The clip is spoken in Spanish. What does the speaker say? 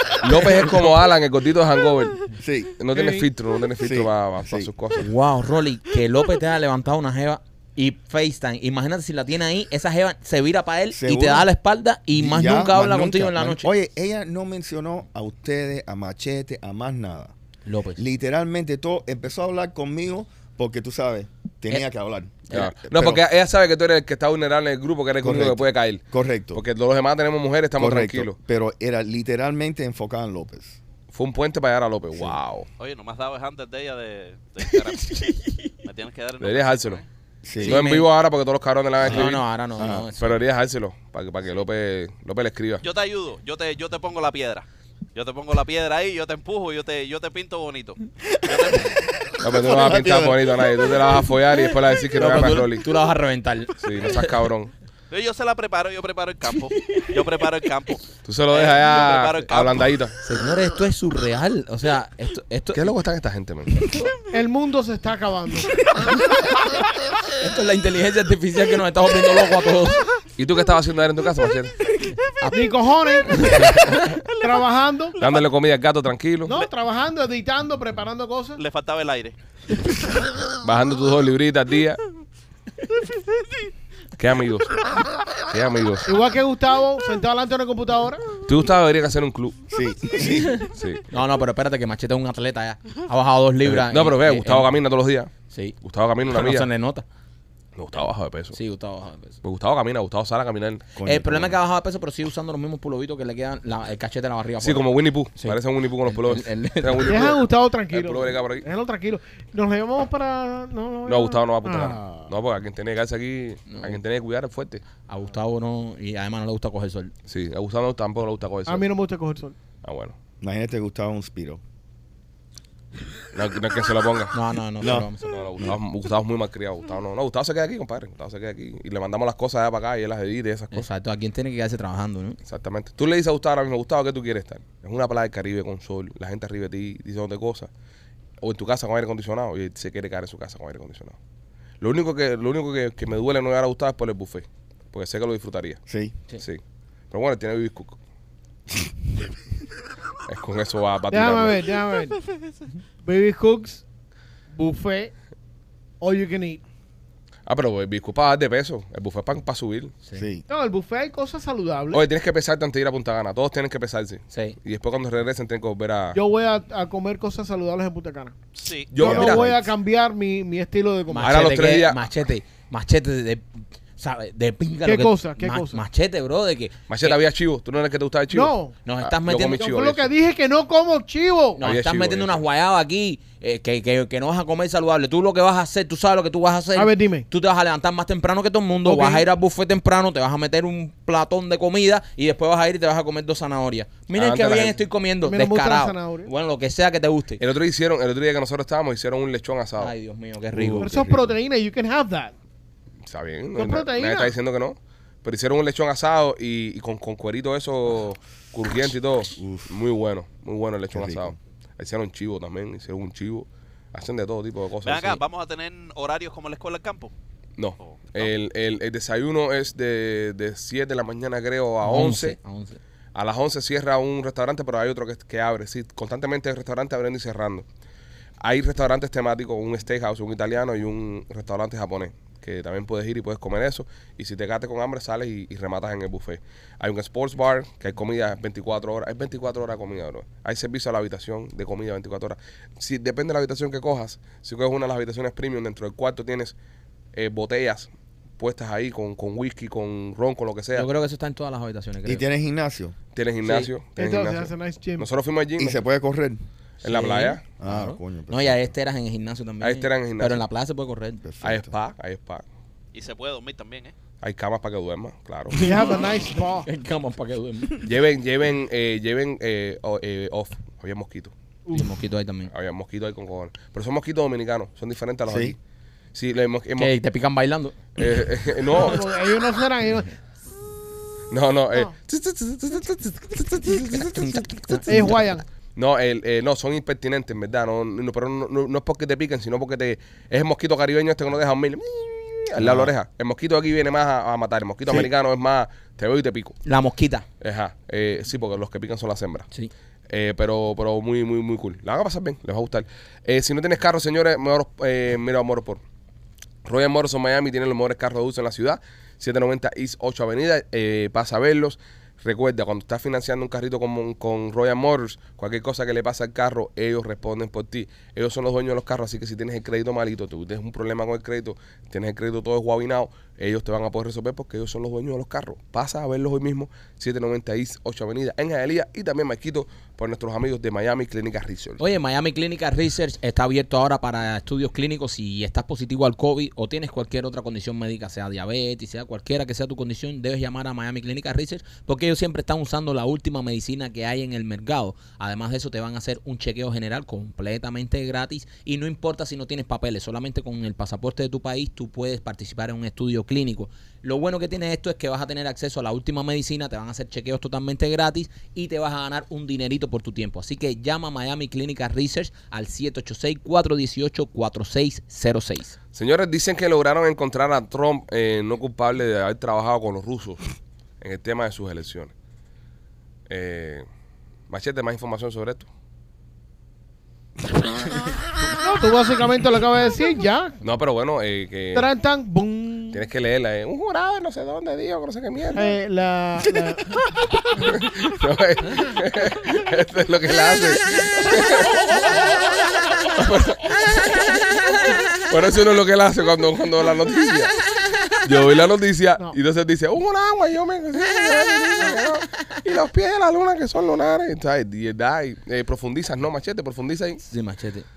López es como Alan, el gordito de Hangover. Sí. No tiene Sí. filtro, no tiene filtro Sí, para, para sí. sus cosas. Wow, Rolly, que López te ha levantado una jeva y FaceTime. Imagínate si la tiene ahí, esa jeva se vira para él y Seguro. te da la espalda y más ya, nunca habla más contigo nunca, en la más- noche. Oye, ella no mencionó a ustedes, a Machete, a más nada. López. Literalmente todo empezó a hablar conmigo porque tú sabes, tenía Eh, que hablar. Ya. Eh, No, pero- porque ella sabe que tú eres el que está vulnerable en el grupo, que eres el único que Correcto. puede caer. Correcto. Porque todos los demás tenemos mujeres, estamos correcto, tranquilos. Pero era literalmente enfocada en López. Fue un puente para llegar a López. Wow. Oye, no me has dado el handle de ella de, de Instagram. me tienes que dar el nombre. Deberías dárselo. Sí. no en me- vivo ahora porque todos los cabrones la van a No, escribir. no, ah, ahora no. no, eso. Pero deberías dárselo para que, para que López, López le escriba. Yo te ayudo, yo te, yo te pongo la piedra. Yo te pongo la piedra ahí, yo te empujo, yo te, yo te pinto bonito. No, pero tú no vas a pintar bonito a nadie. Tú te la vas a follar y después la vas a decir que no, López, llamas tú- Rolly. tú la vas a reventar. Sí, no seas cabrón. Yo, yo se la preparo, yo preparo el campo. Yo preparo el campo. Tú se lo dejas Eh, yo preparo allá el campo. ablandadito. Señores, esto es surreal. O sea, esto, esto, ¿Qué loco están esta gente, man? El mundo se está acabando. esto es la inteligencia artificial que nos está volviendo locos a todos. ¿Y tú qué estabas haciendo ayer en tu casa, Machete? Ni cojones. trabajando. Dándole comida al gato tranquilo, No, trabajando, editando, preparando cosas. Le faltaba el aire. bajando tus dos libritas al día. Qué amigos. Qué amigos. Igual que Gustavo, sentado delante de una computadora. Tú, Gustavo, deberías hacer un club. Sí. Sí. No, no, pero espérate que Machete es un atleta ya. Ha bajado dos libras. No, pero vea, ve, Gustavo camina todos los días. Sí. Gustavo camina una eh, Pero no milla. se le nota. No, Gustavo baja de peso. Sí, Gustavo baja de peso. Pues Gustavo camina, Gustavo sale a caminar. Coño, el problema es que coño. ha bajado de peso, pero sigue usando los mismos pulovitos que le quedan la- el cachete de la barriga. Sí, afuera. como Winnie Pooh. Sí. Parece un Winnie Pooh con los pelos. el- el- Deja a Gustavo tranquilo. pullover que hay por ahí. Déjalo tranquilo. Nos llevamos para. No, No, Gustavo no va a apuntar. Ah. No, porque a quien tiene que hacer aquí, a quien tiene que cuidar es fuerte. A Gustavo no, y además no le gusta coger sol. Sí, a Gustavo no- tampoco le gusta coger A sol. mí no me gusta coger sol. Ah, bueno. Imagínate Gustavo un Spiro. No, no es que se lo ponga. No, no, no. No. solo vamos a- No, no, Gustavo, Gustavo es muy malcriado. Gustavo no. No, Gustavo se queda aquí, compadre. Gustavo se queda aquí. Y le mandamos las cosas allá para acá y él las edita y esas cosas. Exacto, a quien tiene que quedarse trabajando, ¿no? Exactamente. Tú le dices a Gustavo ahora mismo, Gustavo, ¿qué tú quieres estar? Es una playa del Caribe con sol, la gente arriba de ti diciéndote cosas. O en tu casa con aire acondicionado. Y él se quiere quedar en su casa con aire acondicionado. Lo único que, lo único que, que me duele no llegar a Gustavo es por el buffet. Porque sé que lo disfrutaría. Sí. Sí. Pero bueno, tiene Vivis Cook. es con eso va a batir. Déjame ver, déjame ver. Baby Cooks, buffet, all you can eat. Ah, pero Vivis Cook para dar de peso. El buffet para subir. Sí. No, el buffet hay cosas saludables. Oye, tienes que pesarte antes de ir a Punta Gana. Todos tienen que pesarse. Sí. Y después cuando regresen tienen que volver a... Yo voy a, a comer cosas saludables en Punta Cana. Sí. Yo- Yo, no mira. voy a cambiar mi, mi estilo de comer. Ahora los tres que- días- Machete, machete de, ¿sabe? de pinga. ¿Qué lo que- cosa? ¿Qué ma- cosa? Machete, bro, de que Machete, había chivo. ¿Tú no eres el que te gustaba el chivo? Ah, No. Nos estás yo metiendo- comí Yo chivo, fue lo de que hecho. dije que no como chivo. nos Había estás chivo, metiendo había unas chivo. guayabas aquí eh, que, que, que no vas a comer saludable. Tú lo que vas a hacer, tú sabes lo que tú vas a hacer. A ver, dime. Tú te vas a levantar más temprano que todo el mundo, Ok. vas a ir al buffet temprano, te vas a meter un platón de comida y después vas a ir y te vas a comer dos zanahorias. Miren Adelante qué la bien gente. estoy comiendo, A mí no me gustan las descarado. zanahorias. Bueno, lo que sea que te guste. El otro, día hicieron, el otro día que nosotros estábamos, hicieron un lechón asado. Ay, Dios mío, qué rico. Pero eso es proteína, you can have that. Está bien. Con na- proteína. Nadie está diciendo que no. Pero hicieron un lechón asado y, y con, con cuerito eso crujiente y todo. Muy bueno. Muy bueno el lechón Qué rico. asado. Hicieron chivo también. Hicieron un chivo. Hacen de todo tipo de cosas. Ven acá, sí. vamos a tener horarios como la escuela del campo. No. Oh, no. El, el- el desayuno es de, de 7 de la mañana, creo, a 11. A 11. A las 11 cierra un restaurante, pero hay otro que, que abre. Sí, constantemente hay restaurantes abriendo y cerrando. Hay restaurantes temáticos, un steakhouse, un italiano y un restaurante japonés, que también puedes ir y puedes comer eso. Y si te gates con hambre, sales y, y rematas en el buffet. Hay un sports bar, que hay comida 24 horas. Hay 24 horas de comida, bro. Hay servicio a la habitación de comida 24 horas. Si, depende de la habitación que cojas. Si coges una de las habitaciones premium, dentro del cuarto tienes eh, botellas puestas ahí con, con whisky, con ron, con lo que sea. Yo creo que eso está en todas las habitaciones. Y creo. tienes gimnasio. Tienes gimnasio. Tienes Entonces, gimnasio. that's a nice gym. Nosotros fuimos al gym Y se puede correr. en la Sí. playa. Ah, Claro. coño. No, y hay esteras este en el gimnasio también. Hay esteras en el gimnasio. Pero en la plaza se puede correr. perfecto. Hay spa, hay spa. Y se puede dormir también, ¿eh? Hay camas para que duerma, claro. You have a nice ball. En cama para que duerma. lleven, lleven, eh, lleven eh, o- eh, off. Había mosquitos. Y el mosquito ahí también. Había mosquitos ahí con cojones. Pero son mosquitos dominicanos. Son diferentes a los Sí. de aquí. Sí, le mos- eh, mos- Que te pican bailando. eh, eh, no, Porque Ellos no serán. Ellos... no, no. eh, Es Guayan. No, el, eh, no, son impertinentes, en verdad. No, no, pero no, no- no es porque te piquen, sino porque te, es el mosquito caribeño este que no deja dormir. Al lado de la oreja. El mosquito de aquí viene más a, a matar. El mosquito Sí. americano es más, te veo y te pico. La mosquita. Ajá. Eh, sí, porque los que pican son las hembras. Sí. Eh, pero, pero muy, muy, muy cool. La van a pasar bien, les va a gustar. Eh, si no tienes carro, señores, mejor, eh, mira a Motorsport. Royal Motors of Miami tiene los mejores carros de uso en la ciudad. 790 East 8 Avenida. Eh, pasa a verlos. Recuerda, cuando estás financiando un carrito con, con Royal Motors, cualquier cosa que le pasa al carro, ellos responden por ti. Ellos son los dueños de los carros, así que si tienes el crédito malito, tú tienes un problema con el crédito, tienes el crédito todo guabinado, ellos te van a poder resolver porque ellos son los dueños de los carros. Pasa a verlos hoy mismo, 790 East 8 Avenida, en Jalía y también Maquito por nuestros amigos de Miami Clínica Research. Oye, Miami Clinical Research está abierto ahora para estudios clínicos. Si estás positivo al COVID o tienes cualquier otra condición médica, sea diabetes, sea cualquiera que sea tu condición, debes llamar a Miami Clinical Research porque ellos siempre están usando la última medicina que hay en el mercado. Además de eso, te van a hacer un chequeo general completamente gratis y no importa si no tienes papeles, solamente con el pasaporte de tu país tú puedes participar en un estudio clínico. Lo bueno que tiene esto es que vas a tener acceso a la última medicina, te van a hacer chequeos totalmente gratis y te vas a ganar un dinerito por tu tiempo. Así que llama a Miami Clinical Research al 786-418-4606. Señores, dicen que lograron encontrar a Trump eh, no culpable de haber trabajado con los rusos en el tema de sus elecciones. Eh, machete, más información sobre esto. No, tú básicamente lo acabas de decir, ya. No, pero bueno, eh, que Tran, tan, boom. tienes que leerla. eh. Un jurado de no sé dónde dijo, que no sé qué mierda. Eh, la, la- No, eh, esto es lo que la hace. Pero eso no es lo que él hace cuando, cuando la noticia. Yo vi la noticia No. y entonces dice, hubo un agua y yo me... Y los pies de la luna que son lunares. ¿sabes? Y, da, y, eh, profundizas, no, machete, profundiza ahí. Sí, machete.